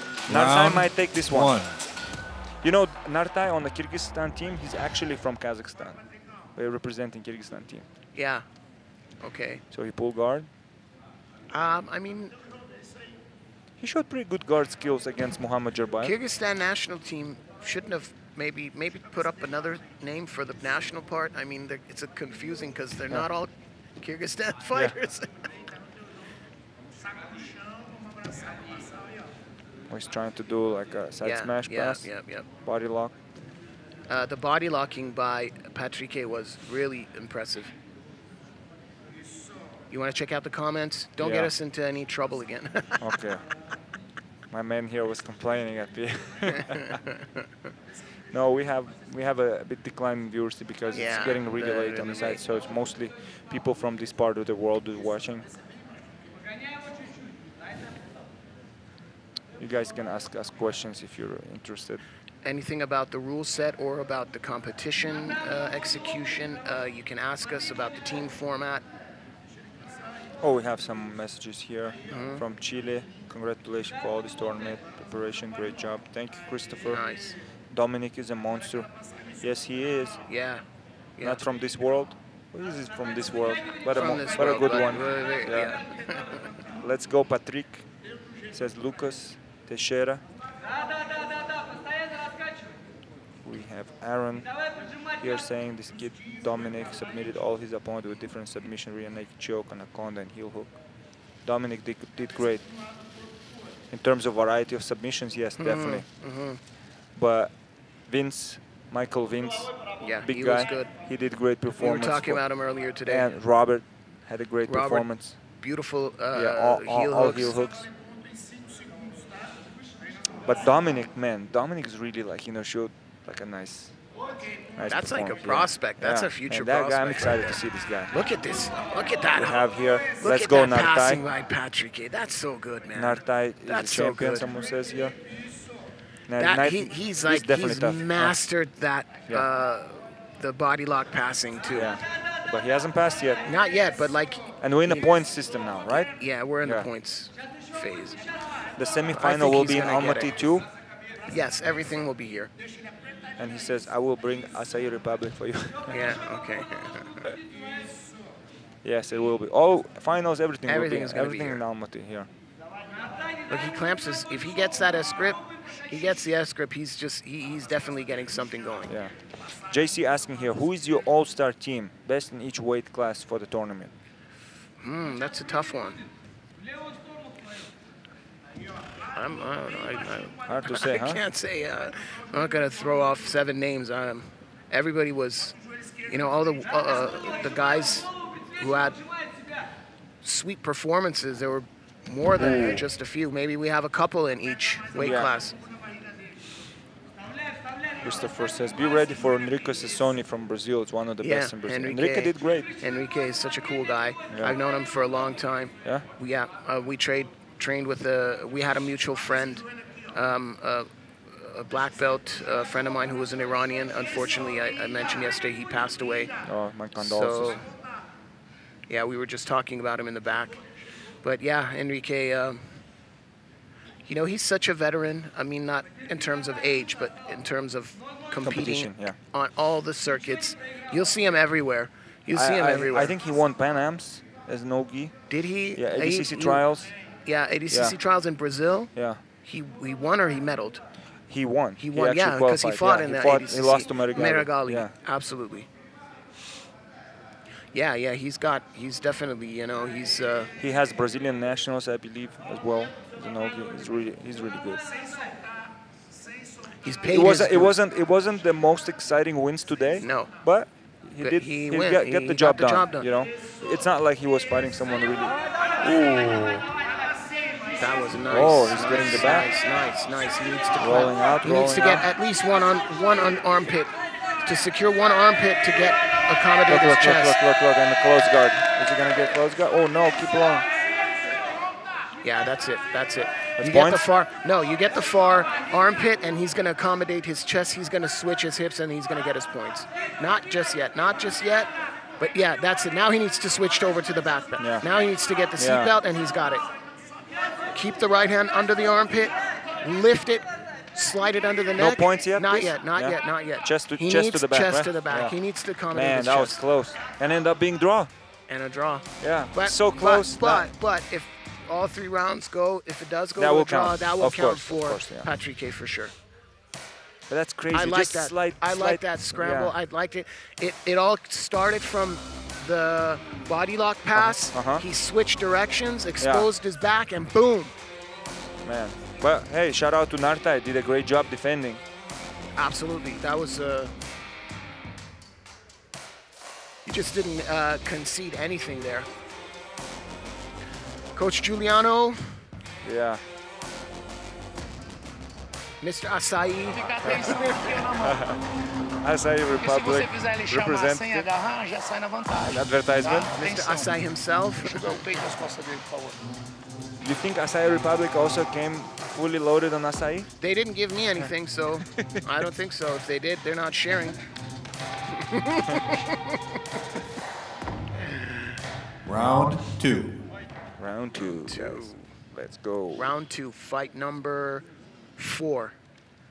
Nartai might take this one. one. You know, Nartai on the Kyrgyzstan team, he's actually from Kazakhstan. They're representing Kyrgyzstan team. Yeah. Okay. So he pulled guard. Um, I mean, He showed pretty good guard skills against Muhammad Jerbayev. Kyrgyzstan national team shouldn't have maybe maybe put up another name for the national part. I mean, it's a confusing because they're Yeah. not all Kyrgyzstan fighters. He's trying to do like a side yeah, smash yeah, pass, yeah, yeah. body lock. Uh, the body locking by Patrick was really impressive. You want to check out the comments? Don't get us into any trouble again. Okay. My man here was complaining at the. no, we have we have a, bit declining viewership because Yeah, it's getting really late on the site, so it's mostly people from this part of the world who's watching. You guys can ask us questions if you're interested. Anything about the rule set or about the competition uh, execution, uh, you can ask us about the team format. Oh, we have some messages here Mhm. from Chile. Congratulations for all this tournament preparation. Great job. Thank you, Christopher. Nice. Dominic is a monster. Yes, he is. Yeah. yeah. Not from this world. Who is it from this world? But, a, this but a good one. we're- we're- Yeah. Let's go, Patrick. Says Lucas Teixeira. We have Aaron here saying this kid Dominic submitted all his opponents with different submission, rear naked choke, anaconda, and heel hook. Dominic did, did great. In terms of variety of submissions, yes, definitely. mhm. But Vince, Michael Vince, Yeah, big he guy, was good. he did great performance. We were talking about him earlier today. And Robert had a great Robert, performance. Beautiful uh, yeah, all, all, heel all hooks. heel hooks. But Dominic, man, Dominic is really like you know showed like a nice, nice That's like a performance, yeah. prospect. That's Yeah, a future and that guy, I'm excited right to see this guy. Look at this. Look at that. We have here. Look let's at go, that passing by Patrick. That's so good, man. Nartai is That's a so champion. good. someone says here. That, Knight- he, he's like definitely he's mastered that Yeah. uh, the body lock passing too. Yeah, but he hasn't passed yet. Not yet, but like And we're in the he- point system now, right? yeah, we're in Yeah. the points phase. The semifinal will be in Almaty too. Yes, everything will be here. And he says, I will bring Acai Republic for you. Yeah. Okay. yes, it will be. All finals, everything, Everything will is be. be Everything in Almaty here. Look, he clamps his. If he gets that S grip, he gets the S grip. He's just he, he's definitely getting something going. Yeah. JC asking here, who is your all-star team, best in each weight class for the tournament? Hmm, that's a tough one. I'm, I don't know. I, I, Hard to say, I huh? can't say. Uh, I'm not gonna throw off seven names. Um, everybody was, you know, all the uh, uh, the guys who had sweet performances. There were more than just a few. Maybe we have a couple in each weight Yeah. class. Christopher says, be ready for Enrico Sassoni from Brazil. It's one of the Yeah, best in Brazil. Enrique. Enrique did great. Enrique is such a cool guy. Yeah. I've known him for a long time. Yeah? Yeah, uh, we trade trained with a. We had a mutual friend, um, a, a black belt a friend of mine who was an Iranian. Unfortunately, I, I mentioned yesterday he passed away. Oh, my condolences. So, yeah, we were just talking about him in the back. But yeah, Enrique, um, you know, he's such a veteran. I mean, not in terms of age, but in terms of competing Competition, yeah. on all the circuits. You'll see him everywhere. You'll see I, him I- everywhere. I think he won Pan Am's as Nogi. Did he? Yeah, he- ADCC he- trials. Yeah, ADCC Yeah. trials in Brazil. Yeah. He he won or he medaled. He won. He won, actually yeah, because he fought yeah, in he the fought, ADCC. He lost to Meregali. Meregali, Yeah. absolutely. Yeah, yeah, he's got, he's definitely, you know, he's. Uh, He has Brazilian nationals, I believe, as well. He's a Nogi. He's really, he's really good. he's paid. It was, his it wasn't. It wasn't the most exciting wins today. No. But he But did. he He, get, he get the, got job, the done, job done. You know, it's not like he was fighting someone really. Ooh. That was nice. Oh, he's nice, getting the back. Nice, nice, nice. He needs to Rolling out, He needs to get out. at least one on one on armpit to secure one armpit to get Look, accommodate look, his look, chest. look, look, look, and the close guard. Is he gonna get close guard? Oh no, keep along. Yeah, that's it. That's it. That's you get the far. No, you get the far armpit, and he's going to accommodate his chest. He's going to switch his hips, and he's going to get his points. Not just yet. Not just yet. But yeah, that's it. Now he needs to switch over to the back belt. Yeah. Now he needs to get the seat Yeah. belt, and he's got it. Keep the right hand under the armpit, lift it, slide it under the neck. No points yet, Not please? yet, not Yeah. yet, not yet. Chest to- he chest to the back, chest right? to the back. Yeah. He needs to accommodate Man, his that was close. And end up being draw. and a draw. Yeah, But so close. But that- but, if all three rounds go, if it does go That will a draw, count. that will Of count course, for course, yeah. Patrick for sure. but that's crazy. I like Just that. I like that scramble. yeah. I liked it. It it all started from the body lock pass. uh-huh. He switched directions, exposed his back, and boom. Man. But hey, shout out to Nartai. Did a great job defending. Absolutely, that was. Uh, he just didn't uh, concede anything there. Coach Giuliano, Yeah. Mr. Acai, Fica atenção aqui na mão. Acai Porque se Republic você fizer ele chamar sem representative agarrar, já sai na vantagem. advertisement. Tá? Mr. Atenção. Acai himself. Jogar o um peito nas costas dele, por favor. Do you think Acai Republic also came fully loaded on Acai? They didn't give me anything, so I don't think so. If they did, they're not sharing. Round two. Round two. guys. Let's go. Round two, fight number four